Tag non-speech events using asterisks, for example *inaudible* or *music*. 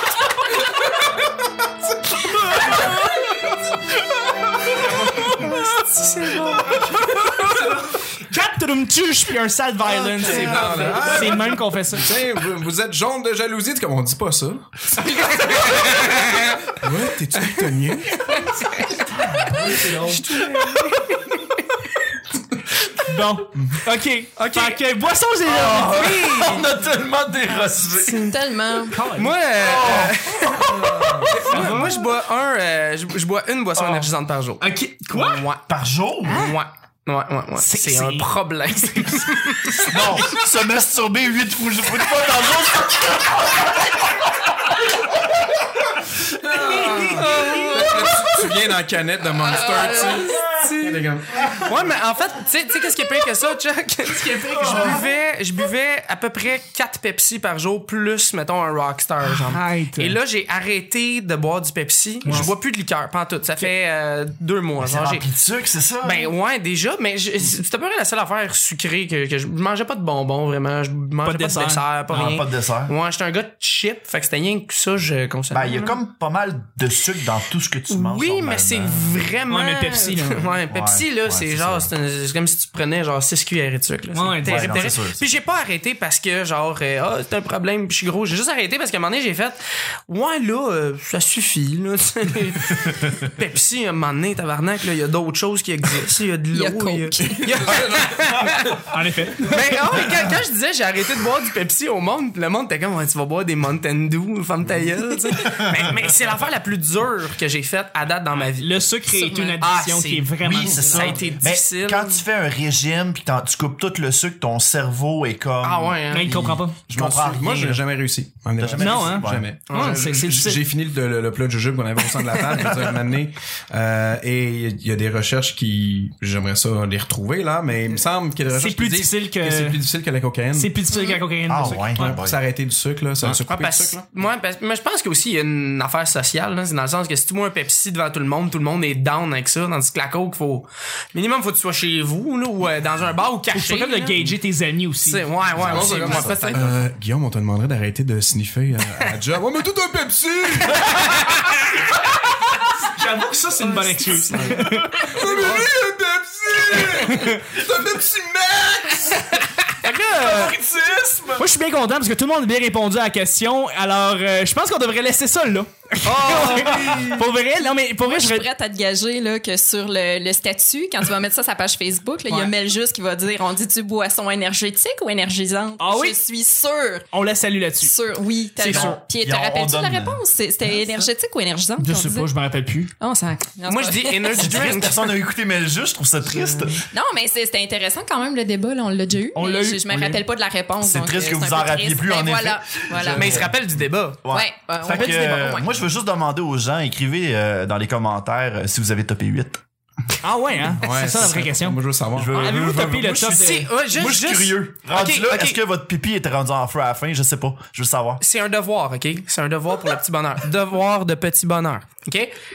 Capturum tuche puis un sad violence. Ah, C'est parfait. C'est le même qu'on fait ça. Tiens, Ben, vous, vous êtes jaune de jalousie, C'est comme on dit *laughs* pas ça. ouais, *laughs* t'es-tu daltonien? Bon. OK. OK. Fait que boissons énergétiques. *laughs* On a tellement dérosé. Tellement. Moi, euh, euh, moi, moi, je bois un, euh, je, je bois une boisson énergisante par jour. OK. Quoi? Moi. Par jour. Moi. Ouais, ouais, ouais. C'est- C'est un c'est- problème. Non, se masturber 8 fois, huit fois par jour. tu, tu viens dans la canette de Monster, Ah, tu sais. ouais, mais en fait, tu sais- tu sais, qu'est-ce qui est pire que ça, Chuck? Ce qui est pire que je buvais, je buvais à peu près 4 Pepsi par jour, plus, mettons, un Rockstar, genre. Arrête. Et là, j'ai arrêté de boire du Pepsi. Je bois plus de liqueur, pas en tout. Ça fait euh, deux mois. C'est genre, j'ai- rempli Ah, de sucre, c'est ça? Ben ouais, déjà, mais je- c'est à peu près la seule affaire sucrée que, que je, je mangeais pas de bonbons vraiment, je mangeais pas de dessert, dessert. pas Non, rien. pas de dessert. Ouais, j'étais un gars de chip, fait que c'était rien que ça je consommais. Ben, il y a comme pas mal de sucre dans tout ce que tu manges. oui, mais c'est vraiment. Ouais, mais Pepsi, là. *laughs* ouais, Pepsi, ben, Ouais, là, ouais, c'est c'est genre, ça. c'est un- c'est comme si tu prenais genre 6 cuillères de sucre. Ouais, Là. C'est ouais, terrible, non, c'est terrible. sûr, c'est Puis j'ai pas arrêté parce que genre, euh, ah, c'est un problème, puis je suis gros. J'ai juste arrêté parce qu'à un moment donné, j'ai fait, ouais, là, euh, ça suffit, là. tu sais. *laughs* Pepsi, à un moment donné, tabarnak, là, il y a d'autres choses qui existent. Il y a de y a l'eau. *laughs* Coke. il y a- En effet. Mais ah ouais, quand, quand je disais j'ai arrêté de boire du Pepsi au monde, le monde était comme Ouais, tu vas boire des Mountain Dew, femme ta gueule, tu sais. Mais, mais c'est l'affaire la plus dure que j'ai faite à date dans ma vie. Le sucre est une Ah, addiction c'est- qui est vraiment. Oui, c'est ça. Ça a été Mais difficile. quand tu fais un régime puis t'en- tu coupes tout le sucre, ton cerveau est comme. Ah ouais, hein. Mais il comprend pas. Je comprends rien. Moi, j'ai là. jamais réussi. jamais Non, réussi? hein? Jamais. Ouais, Je- c'est- c'est j- difficile. J'ai fini le, le, le plat de jujube qu'on avait au centre de la table, je veux dire, un moment donné. Euh, et il y a- il y, a des recherches qui, j'aimerais ça les retrouver, là, mais il me semble qu'il y a des C'est recherches plus qui disent difficile que- c'est plus difficile que la cocaïne. C'est plus difficile que la cocaïne. Ah le sucre. ouais, ouais. Pour s'arrêter du sucre, là. Ça se Ouais, couper du parce- sucre, là. ouais, parce- mais je pense qu'il aussi il y a une affaire sociale, là. c'est dans le sens que si tu bois un Pepsi devant tout le monde, tout le monde est down avec ça, tandis que la coke, faut minimum faut que tu sois chez vous là, ou euh, dans un bar ou Je caché. suis capable de là. gager tes amis Tu aussi. sais, Ouais, ouais, ouais, c'est c'est- comme ouais, ça, peut-être. Euh, Guillaume, on te demanderait d'arrêter de sniffer à, à job. Oh, mais tout un Pepsi! *laughs* J'avoue que ça, c'est une bonne excuse. Oh, mais lui, un Pepsi! C'est un Pepsi Max! Fait que là, euh, Moi, je suis bien content parce que tout le monde a bien répondu à la question. Alors, euh, je pense qu'on devrait laisser ça là. *laughs* pour vrai, non, mais pour vrai, Je je suis vais. prête à te gager là, que sur le, le statut, quand tu vas mettre ça sur sa page Facebook, là, il y a Ouais. Meljus qui va dire on dit-tu boisson énergétique ou énergisante Ah oui? Je suis sûre. On la salue là-dessus. Sûre, oui, tellement. sûr. Puis te Et on- rappelles-tu on la donne- réponse C'est- C'était énergétique ou énergisante Je qu'on sais disait? pas, je me rappelle plus. Oh, ça... non, moi je *laughs* c'est dis pas- energy Triste, drink. personne n'a écouté mais juste, je trouve ça triste. Non, mais c'est- c'était intéressant quand même le débat, là, on l'a déjà eu. On mais l'a eu, Je, je me on l'a rappelle pas de la réponse. C'est donc, triste euh, que c'est vous un en peu rappeliez triste. plus, Ben en effet. voilà, Voilà. Mais il se rappelle du débat. Ouais. Ouais, ouais, on Fait fait que, du débat, euh, ouais. moi, je veux juste demander aux gens, écrivez euh, dans les commentaires euh, si vous avez topé 8. Ah ouais, hein? c'est ça la vraie serait- question. Moi, je veux savoir. Je veux- Avez-vous topé le top? C'est de- ouais, juste- Moi, je suis juste- curieux. Rendu Ok, là, ok. est-ce que votre pipi était rendu en feu à la fin? Je sais pas. Je veux savoir. c'est un devoir, OK? C'est un devoir pour le petit *laughs* bonheur. Devoir de petit bonheur, OK?